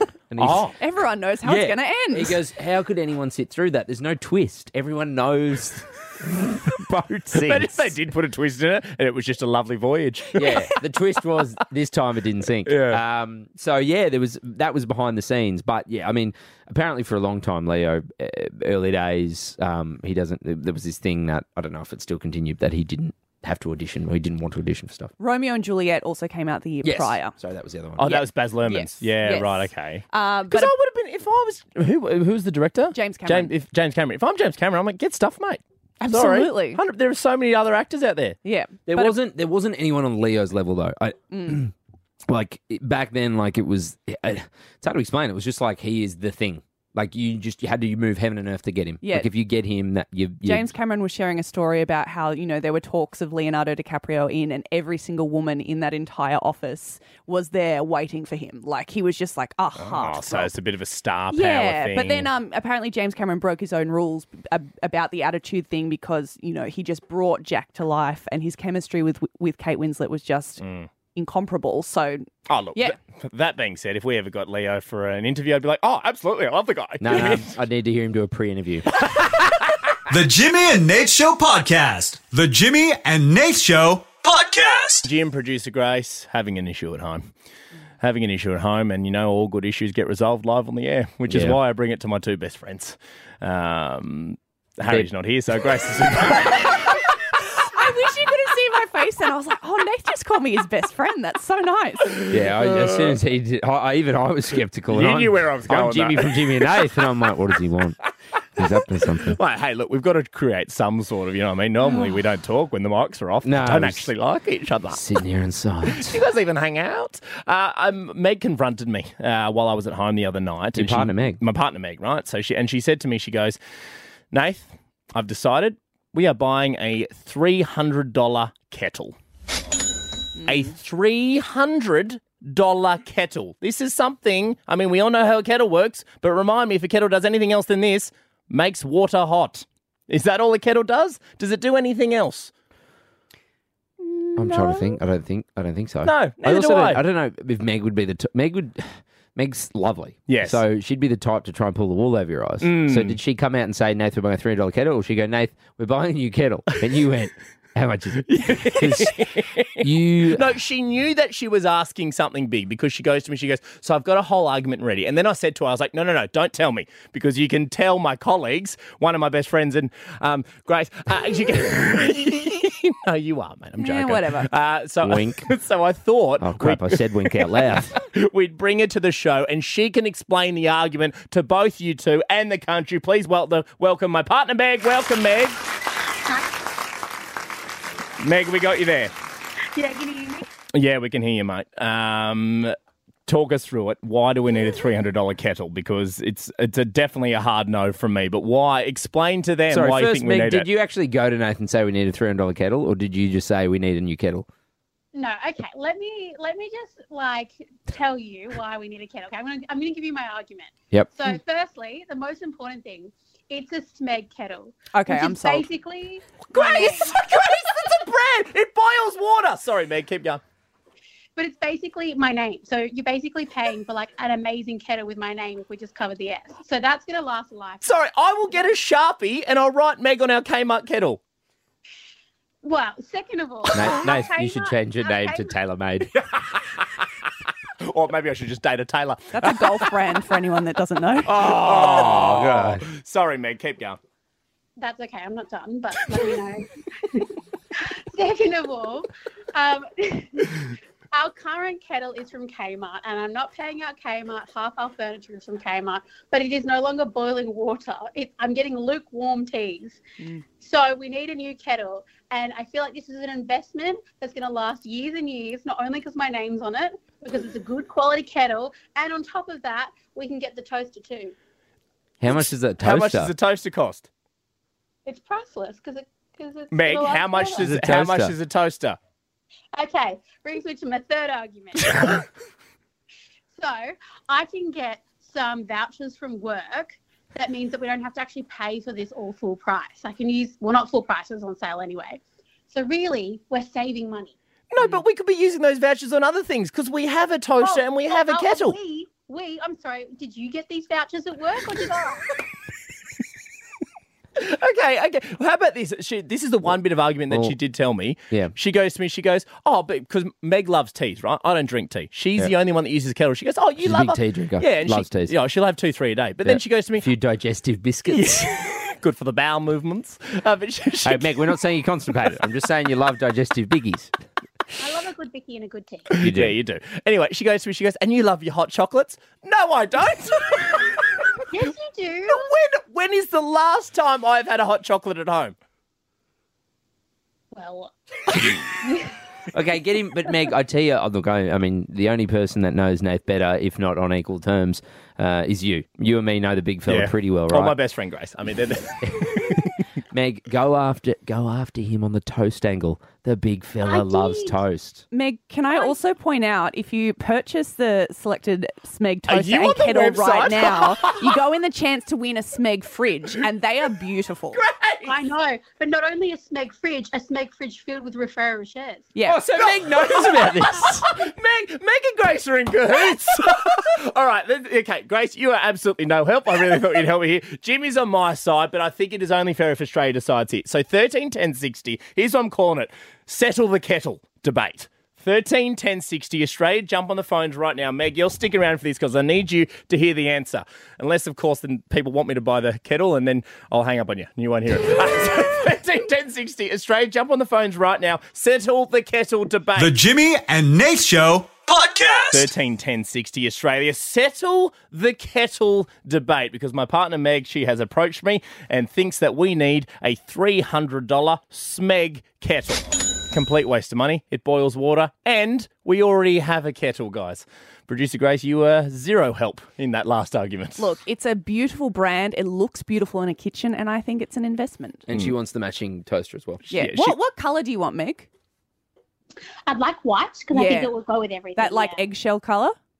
And he's- Oh. Everyone knows how it's Yeah. going to end. He goes, "How could anyone sit through that? There's no twist. Everyone knows." Boat But if sinks. they did put a twist in it, and it was just a lovely voyage. yeah, the twist was this time it didn't sink. Yeah. Um, so yeah, there was that was behind the scenes, but yeah, I mean, apparently for a long time, Leo, uh, early days, um, he doesn't. There was this thing that I don't know if it still continued that he didn't have to audition or he didn't want to audition for stuff. Romeo and Juliet also came out the year Yes. prior. So that was the other one. Oh, that was Baz Luhrmann's. Yeah, Yes. right. Okay. Uh, but Because I would have been if I was who who's the director? James Cameron. James, if James Cameron. If I'm James Cameron, I'm like, get stuff, mate. Sorry. Absolutely. 100 There are so many other actors out there. yeah. There But it- wasn't there wasn't anyone on Leo's level though. I, Mm. like it- back then, like it was. I- It's hard to explain. It was just like he is the thing. Like you just you had to move heaven and earth to get him. Yeah. Like if you get him, that you, you James Cameron was sharing a story about how, you know, there were talks of Leonardo DiCaprio in, and every single woman in that entire office was there waiting for him. Like, he was just like, aha. Oh, so it's a bit of a star power yeah. thing. But then um, apparently, James Cameron broke his own rules ab- about the attitude thing because, you know, he just brought Jack to life and his chemistry with, with Kate Winslet was just Mm. incomparable. So, Oh look, Yeah. th- that being said, if we ever got Leo for an interview, I'd be like, oh, absolutely, I love the guy. No, no, I need to hear him do a pre-interview. The Jimmy and Nate Show Podcast. The Jimmy and Nate Show Podcast. Jim producer Grace having an issue at home, having an issue at home, and you know all good issues get resolved live on the air, which is Yeah. why I bring it to my two best friends. Um, Harry's not here, so Grace is. I wish you could have seen my face. And I was like, oh, Nate just called me his best friend. That's so nice. Yeah, I, as soon as he did, I, I, even I was skeptical. and You I'm- knew where I was I'm going, Jimmy though. from Jimmy and Nath, and I'm like, what does he want? He's up to something. Well, hey, look, we've got to create some sort of, you know what I mean? Normally we don't talk when the mics are off. No. Don't we're actually like each other. Sitting here inside. Do you guys even hang out? Uh, um, Meg confronted me uh, while I was at home the other night. Your and she- partner Meg. My partner Meg, right? So she and she said to me, she goes, "Nath, I've decided we are buying a three hundred dollar kettle. A three hundred dollar kettle. This is something. I mean, we all know how a kettle works, but remind me if a kettle does anything else than this, makes water hot. Is that all a kettle does? Does it do anything else? I'm trying to think. I don't think. I don't think so. No, neither also do don't- I. I don't know if Meg would be the. T- Meg would. Meg's lovely. Yes. So she'd be the type to try and pull the wool over your eyes. Mm. So did she come out and say, Nath, we're buying a three hundred dollar kettle, or she go, Nath, we're buying a new kettle, and you went, how much is it? 'Cause you No, she knew that she was asking something big because she goes to me, she goes, So I've got a whole argument ready. And then I said to her, I was like, No, no, no, don't tell me because you can tell my colleagues, one of my best friends, and um, Grace. Uh, you can- no, you are, mate. I'm Yeah, joking. whatever. Uh, so, Wink. so I thought. Oh crap! I said wink out loud. We'd bring her to the show and she can explain the argument to both you two and the country. Please welcome, welcome my partner, Meg. Welcome, Meg. Meg, we got you there. Yeah, can you hear me? Yeah, we can hear you, mate. Um, talk us through it. Why do we need a three hundred dollar kettle? Because it's it's a definitely a hard no from me. But why? Explain to them Sorry, why you first, think we Meg, need did it. you actually go to Nath and say we need a three hundred dollar kettle, or did you just say we need a new kettle? No, okay. Let me let me just like tell you why we need a kettle. Okay, I'm gonna I'm gonna give you my argument. Yep. Hmm. So, firstly, the most important thing, it's a Smeg kettle. Okay, which I'm is sold. Basically, Grace, Grace, that's a bread. It boils water. Sorry, Meg, keep going. but it's basically my name. So you're basically paying for like an amazing kettle with my name if we just cover the S. So that's gonna last a life. Sorry, I will get a sharpie and I'll write Meg on our Kmart kettle. Well, second of all, Nath, Nath okay, you should no- change your name to okay, Taylor Made. Or maybe I should just date a tailor. That's a golf brand for anyone that doesn't know. Oh, sorry, Meg, keep going. That's okay. I'm not done, but let me know. Second of all, um, our current kettle is from Kmart, and I'm not paying out Kmart. Half our furniture is from Kmart, but it is no longer boiling water. It, I'm getting lukewarm teas. Mm. So we need a new kettle, and I feel like this is an investment that's going to last years and years. Not only because my name's on it, because it's a good quality kettle, and on top of that, we can get the toaster too. How much is that toaster? How much does a toaster cost? It's priceless because it. 'cause it's Meg, gonna last how much forever. does It's a how much toaster. is a toaster? Okay, brings me to my third argument. so I can get some vouchers from work. That means that we don't have to actually pay for this all full price. I can use, well, not full price, it was on sale anyway. So really, we're saving money. No, but we could be using those vouchers on other things because we have a toaster and we Oh, have a oh, kettle. We, we, I'm sorry, did you get these vouchers at work or did I? Okay, okay. How about this? She, this is the one bit of argument that Well, she did tell me. Oh. yeah. She goes to me, she goes, Oh, but because Meg loves teas, right? I don't drink tea. She's Yeah. the only one that uses kettle. She goes, Oh, you She's a love big tea drinker. Yeah, and Loves she, teas. Yeah, she'll have two, three a day. But Yeah. then she goes to me, A few digestive biscuits. Good for the bowel movements. Uh, but she, she- hey, Meg, we're not saying you're constipated. I'm just saying you love digestive biggies. I love a good Vicky and a good tea. You do. Yeah, you do. Anyway, she goes to me, she goes, And you love your hot chocolates? No, I don't. yes, you do. when, when is the last time I've had a hot chocolate at home? Well, Okay, get him. But Meg, I tell you, oh, look, I, I mean, the only person that knows Nath better, if not on equal terms, uh, is you. You and me know the big fella Yeah. pretty well, Oh, my right? best friend, Grace. I mean, they're, they're- Meg, go after go after him on the toast angle. The big fella I loves did. toast. Meg, can I also point out if you purchase the selected Smeg Are toaster you and on the kettle website? right now, you go in the chance to win a Smeg fridge, and they are beautiful. I know, but not only a smeg fridge, a smeg fridge filled with referral shares. Yeah. so Meg knows about this. Meg, Meg and Grace are in cahoots. All right, then- okay, Grace, you are absolutely no help. I really thought you'd help me here. Jimmy's on my side, but I think it is only fair if Australia decides here. So 13, 10, 60. Here's what I'm calling it: settle the kettle debate. 13 10 60 Australia. Jump on the phones right now. Meg, you'll stick around for this because I need you to hear the answer. Unless, of course, then people want me to buy the kettle and then I'll hang up on you and you won't hear it. 13 10 60 Australia. Jump on the phones right now. Settle the kettle debate. The Jimmy and Nate Show podcast. 13 10 60 Australia. Settle the kettle debate because my partner Meg, she has approached me and thinks that we need a $300 smeg kettle. Complete waste of money. It boils water and we already have a kettle, guys. Producer Grace, you were zero help in that last argument. Look, it's a beautiful brand. It looks beautiful in a kitchen, and I think it's an investment. And she wants the matching toaster as well. Yeah. what what color do you want, Meg? I'd like white because I think Yeah. it will go with everything. That like eggshell color.